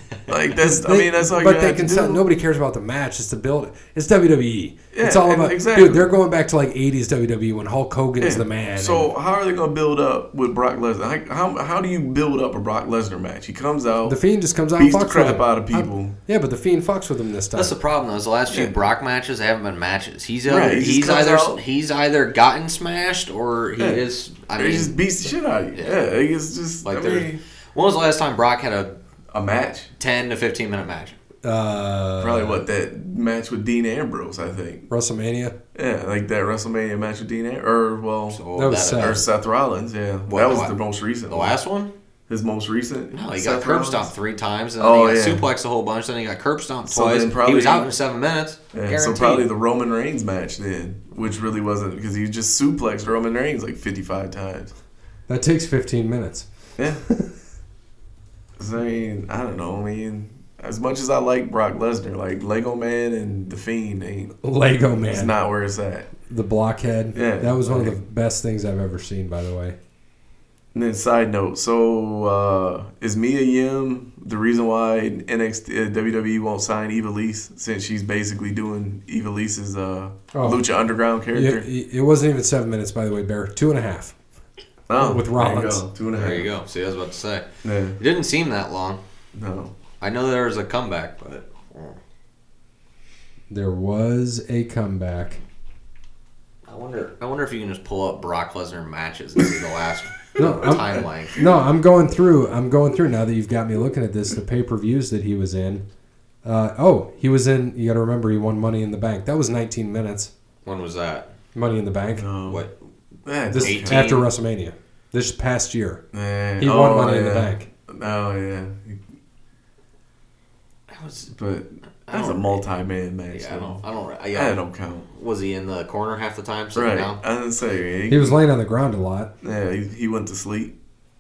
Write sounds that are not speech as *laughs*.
Like that's. I They- mean, that's all. But you they have can to sell. do. Nobody cares about the match. It's the build. It's WWE. it's Yeah, all about. exactly. Dude, they're going back to like '80s WWE E when Hulk Hogan is Yeah. the man. So how are they going to build up with Brock Lesnar? How, how, how do you build up a Brock Lesnar match? He comes out, and the Fiend just comes out. and beats the fucks crap with him. out of I'm- people. Yeah, but the Fiend fucks with him this time. That's the problem. Those last few Yeah. Brock matches haven't been matches. He's either Right, he just he's comes either out- he's either gotten smashed or he Yeah. is. I he mean, just beats the shit out of you. Yeah, Yeah. like, it's just like I they're. mean, when was the last time Brock had a a match. ten to fifteen minute match? uh, Probably what that match with Dean Ambrose, I think. WrestleMania. Yeah, like that WrestleMania match with Dean Ambrose, or well, So That was sad. or Seth Rollins. Yeah, What, that was the the la- most recent. The one. last one? His most recent. No, he Seth got curb Rollins? stomped three times, and then Oh, he got yeah. suplexed a whole bunch. Then he got curb stomped So twice. then probably- he was out in seven minutes. Yeah, so guaranteed. probably the Roman Reigns match then, which really wasn't because he just suplexed Roman Reigns like fifty-five times. That takes 15 minutes. Yeah. *laughs* 'Cause, I mean, I don't know. I mean, as much as I like Brock Lesnar, like Lego Man and The Fiend ain't Lego it's Man. not where it's at. the blockhead. Yeah, that was one of like- the best things I've ever seen. By the way, And then side note, so uh, is Mia Yim the reason why NXT uh, WWE won't sign Eva Lise since she's basically doing Eva Lise's uh, Oh. Lucha Underground character? it, it- it wasn't even seven minutes. By the way, Bear, two and a half. oh, with there you go. Rollins. two and a half. There you go. See, I was about to say. Yeah, It didn't seem that long. no, I know there was a comeback, but hmm. There was a comeback. I wonder. I wonder if you can just pull up Brock Lesnar matches and see the last *laughs* No, I'm- timeline. No, I'm going through. I'm going through now that you've got me looking at this. The pay per views that he was in. Uh, oh, he was in. You got to remember, he won Money in the Bank. That was 19 minutes. When was that? Money in the Bank. no. What? That's This 18. after WrestleMania. This past year, Man. he won Oh, Money in the yeah. Bank. Oh yeah, That was. but I that's a don't- multi-man match. Yeah, I so don't. I don't. I, that yeah, don't count. Was he in the corner half the time? Sitting Right. down? I didn't say. yeah, He was laying on the ground a lot. He, yeah, he, he went to *laughs* sleep.